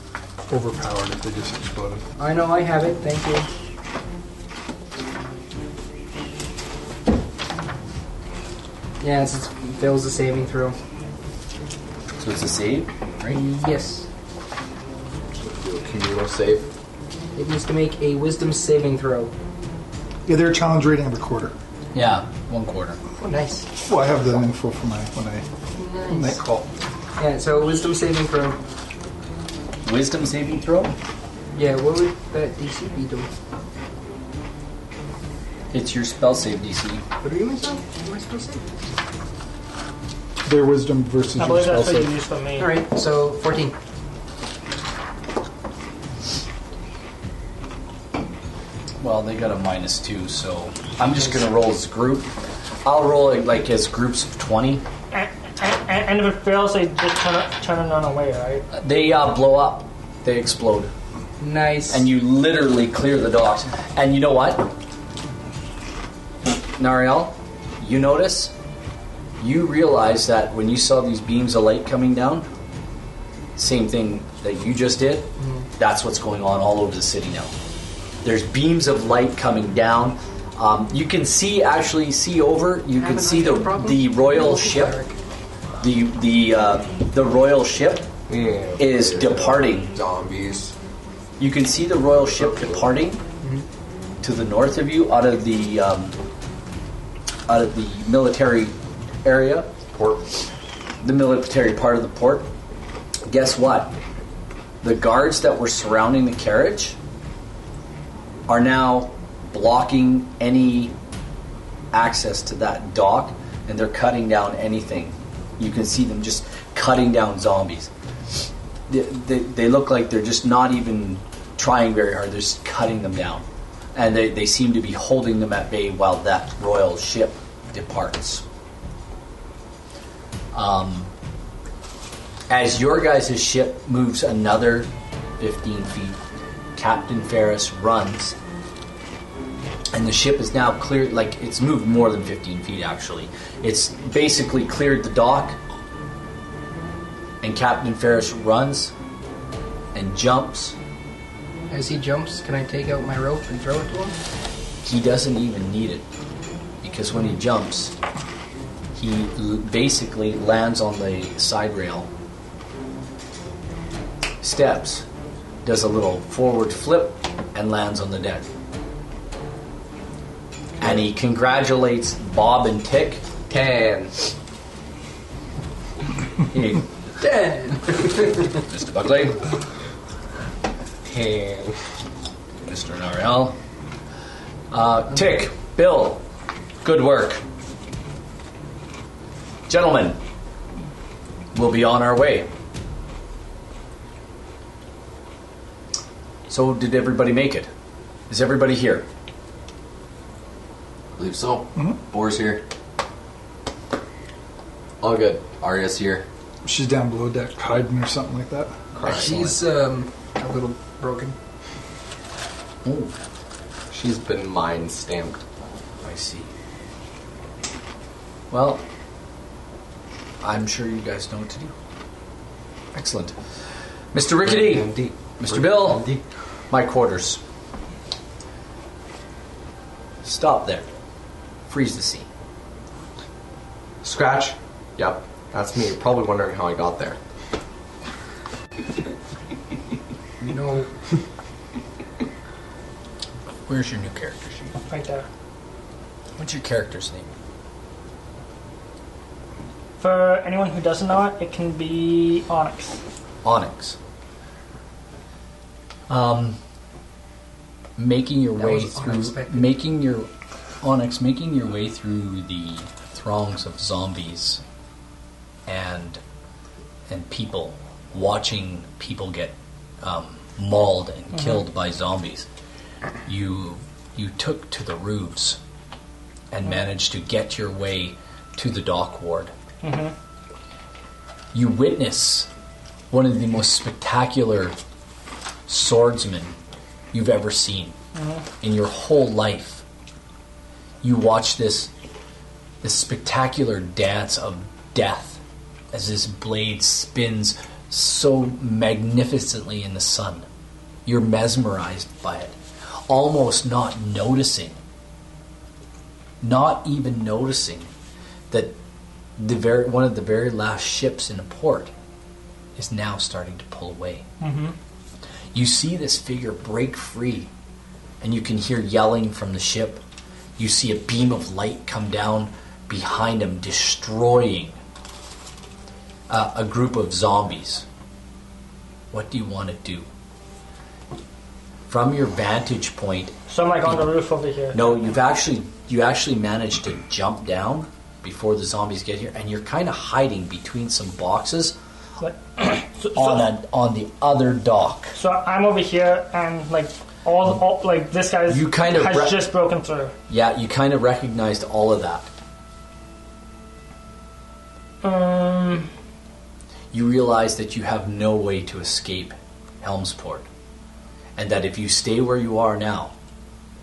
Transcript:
overpowered if they just exploded. I know I have it. Thank you. Yeah, it's, it fails the saving throw. So it's a save. Mm-hmm. Yes, Communal save. it needs to make a Wisdom saving throw. Yeah, they're a challenge rating of a quarter. Yeah, one quarter. Oh, nice. Well, I have the info for my when I night call. Yeah, so Wisdom saving throw. Wisdom saving throw. Yeah, what would that DC be doing? It's your spell save DC. What are you myself? Am I supposed to say? Their wisdom versus I your believe spell that's what you save. used for me. All right, so fourteen. Well, they got a minus two, so I'm just gonna roll as group. I'll roll it like as groups of twenty. And, and, and if it fails, they just turn it, turn it on away, right? They uh, blow up. They explode, Nice. and you literally clear the docks. And you know what, Nariel, you notice, you realize that when you saw these beams of light coming down, same thing that you just did. That's what's going on all over the city now. There's beams of light coming down. Um, you can see actually see over. You can see the the royal ship. The the uh, the royal ship Yeah. is departing. Zombies. You can see the royal ship departing to the north of you, out of the um, out of the military area, Port. the military part of the port. Guess what? The guards that were surrounding the carriage are now blocking any access to that dock, and they're cutting down anything. You can see them just cutting down zombies. They, they, they look like they're just not even trying very hard. They're just cutting them down. And they, they seem to be holding them at bay while that royal ship departs. Um, as your guys' ship moves another 15 feet, Captain Ferris runs. And the ship is now cleared, like it's moved more than 15 feet actually. It's basically cleared the dock. And Captain Ferris runs and jumps. As he jumps, can I take out my rope and throw it to him? He doesn't even need it because when he jumps, he l- basically lands on the side rail, steps, does a little forward flip, and lands on the deck. And he congratulates Bob and Tick. Ten. He, Dead. Mr. Buckley, Ten. Mr. Narell, uh, Tick, Bill, good work. Gentlemen, we'll be on our way. So, did everybody make it? Is everybody here? believe so. Mm-hmm. Boar's here. All good. Arya's here. She's down below deck hiding or something like that. She's um a little broken. Oh, She's been mind stamped. I see. Well, I'm sure you guys know what to do. Excellent. Mr. Rickety, MD. Mr. Bill, my quarters. Stop there. Freeze the scene. Scratch. Yep. That's me. You're probably wondering how I got there. No, Where's your new character sheet? Right there. What's your character's name? For anyone who doesn't know it, it can be Onyx. Onyx. Um, making your That way was through, unexpected. making your Onyx, making your way through the throngs of zombies and and people, watching people get um, mauled and Mm-hmm. killed by zombies. You you took to the roofs Mm-hmm. and managed to get your way to the dock ward. You witness one of the most spectacular swordsmen you've ever seen in your whole life. You watch this this spectacular dance of death as this blade spins so magnificently in the sun. You're mesmerized by it, almost not noticing, not even noticing that the very one of the very last ships in a port is now starting to pull away. You see this figure break free, and you can hear yelling from the ship. You see a beam of light come down behind him, destroying uh, a group of zombies. What do you want to do? From your vantage point, So I'm like on the roof over here. no, you've actually you actually managed to jump down before the zombies get here, and you're kind of hiding between some boxes Like, so, so- on a, on the other dock. so I'm over here, and like all, all like this guy's You kind of has re- just broken through. Yeah, you kind of recognized all of that. Um, You realize that you have no way to escape Helmsport, and that if you stay where you are now,